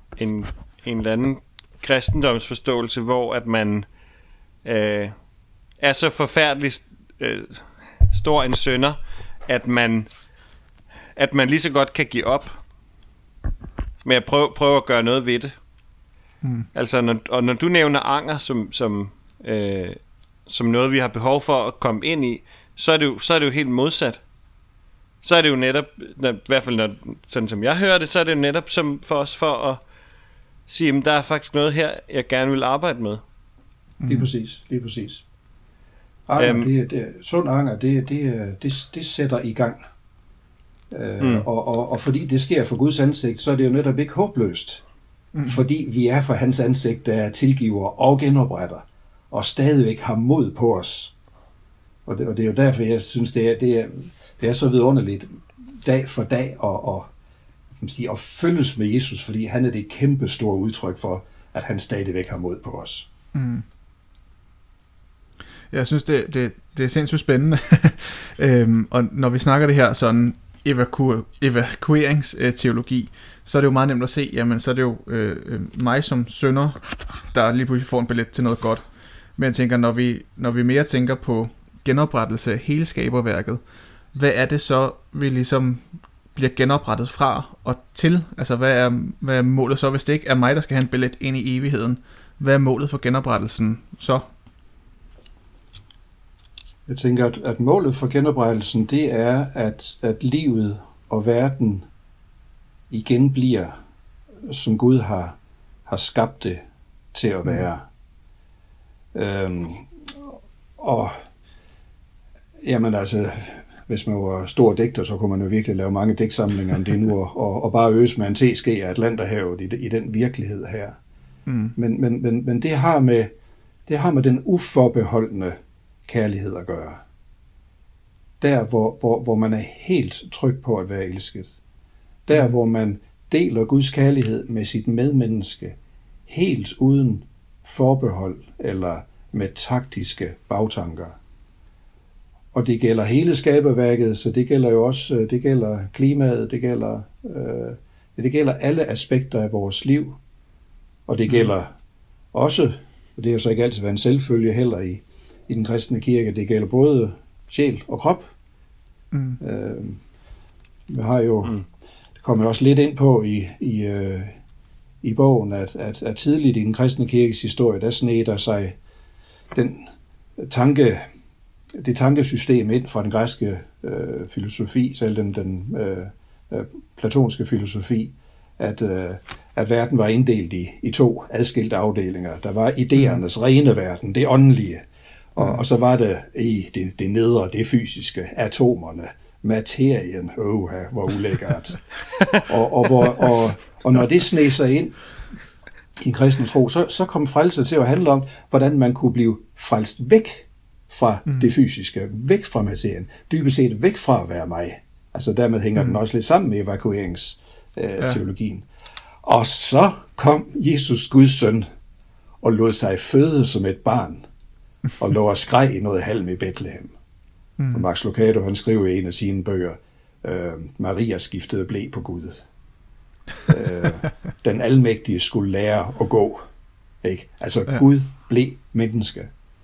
en, en eller anden kristendomsforståelse, hvor at man øh, er så forfærdelig øh, stor en sønder, at man, at man lige så godt kan give op med at prøve, prøve at gøre noget ved det. Mm. Altså, når, og når du nævner anger som, som, øh, som noget, vi har behov for at komme ind i, så er det jo, så er det jo helt modsat. Så er det jo netop, når, i hvert fald når, sådan som jeg hører det, så er det jo netop som for os for at sige, at der er faktisk noget her, jeg gerne vil arbejde med. Mm. Lige præcis, lige præcis. Anger, øhm, det, det, sund anger, det, det, det, det sætter i gang. Øh, mm. og, og, og fordi det sker for Guds ansigt, så er det jo netop ikke håbløst. Mm. Fordi vi er for hans ansigt, der tilgiver og genopretter, og stadigvæk har mod på os. Og det, og det er jo derfor, jeg synes, det er, det er, det er så vidunderligt dag for dag og, og kan sige, at følges med Jesus, fordi han er det kæmpe store udtryk for, at han stadigvæk har mod på os. Mm. Jeg synes, det, det, det er sindssygt spændende. øhm, og når vi snakker det her sådan evaku- evakueringsteologi, så er det jo meget nemt at se, jamen så er det jo øh, øh mig som sønder, der lige pludselig får en billet til noget godt. Men jeg tænker, når vi, når vi mere tænker på genoprettelse af hele skaberværket, hvad er det så, vi ligesom bliver genoprettet fra og til? Altså, hvad er, hvad er målet så, hvis det ikke er mig, der skal have en billet ind i evigheden? Hvad er målet for genoprettelsen så? Jeg tænker, at, at målet for genoprettelsen, det er, at, at livet og verden igen bliver, som Gud har, har skabt det til at være. Mm. Øhm, og jamen altså, hvis man var stor digter, så kunne man jo virkelig lave mange digtsamlinger om det nu, og, og bare øse med en teske af Atlanterhavet i, i den virkelighed her. Mm. Men, men, men, men det, har med, det har med den uforbeholdende kærlighed at gøre. Der, hvor, hvor, hvor man er helt tryg på at være elsket. Der, hvor man deler Guds kærlighed med sit medmenneske, helt uden forbehold eller med taktiske bagtanker. Og det gælder hele skaberværket, så det gælder jo også, øh, det gælder klimaet, det gælder, øh, det gælder alle aspekter af vores liv. Og det gælder mm. også, og det har så ikke altid været en selvfølge heller i, i den kristne kirke, det gælder både sjæl og krop. Mm. Øh, vi har jo, mm. det kommer også lidt ind på i, i, øh, i bogen, at, at, at tidligt i den kristne kirkes historie, der sned der sig den tanke, det tankesystem ind fra den græske øh, filosofi, selv den, den øh, øh, platonske filosofi, at, øh, at verden var inddelt i, i to adskilte afdelinger. Der var idéernes rene verden, det åndelige, og, og så var det i det, det nedre, det fysiske, atomerne, materien, åh, hvor ulækkert. og, og, hvor, og, og når det sneg sig ind i kristen tro, så, så kom frelse til at handle om, hvordan man kunne blive frelst væk fra mm. det fysiske, væk fra materien, dybest set væk fra at være mig. Altså dermed hænger mm. den også lidt sammen med evakueringsteologien. Øh, ja. Og så kom Jesus, Guds søn, og lod sig føde som et barn, og lå og skreg i noget halm i Bethlehem. Mm. Og Max Lucado, han skriver i en af sine bøger, øh, Maria skiftede blæ på Gud. øh, den almægtige skulle lære at gå. Ikke? Altså, ja. Gud blev menneske.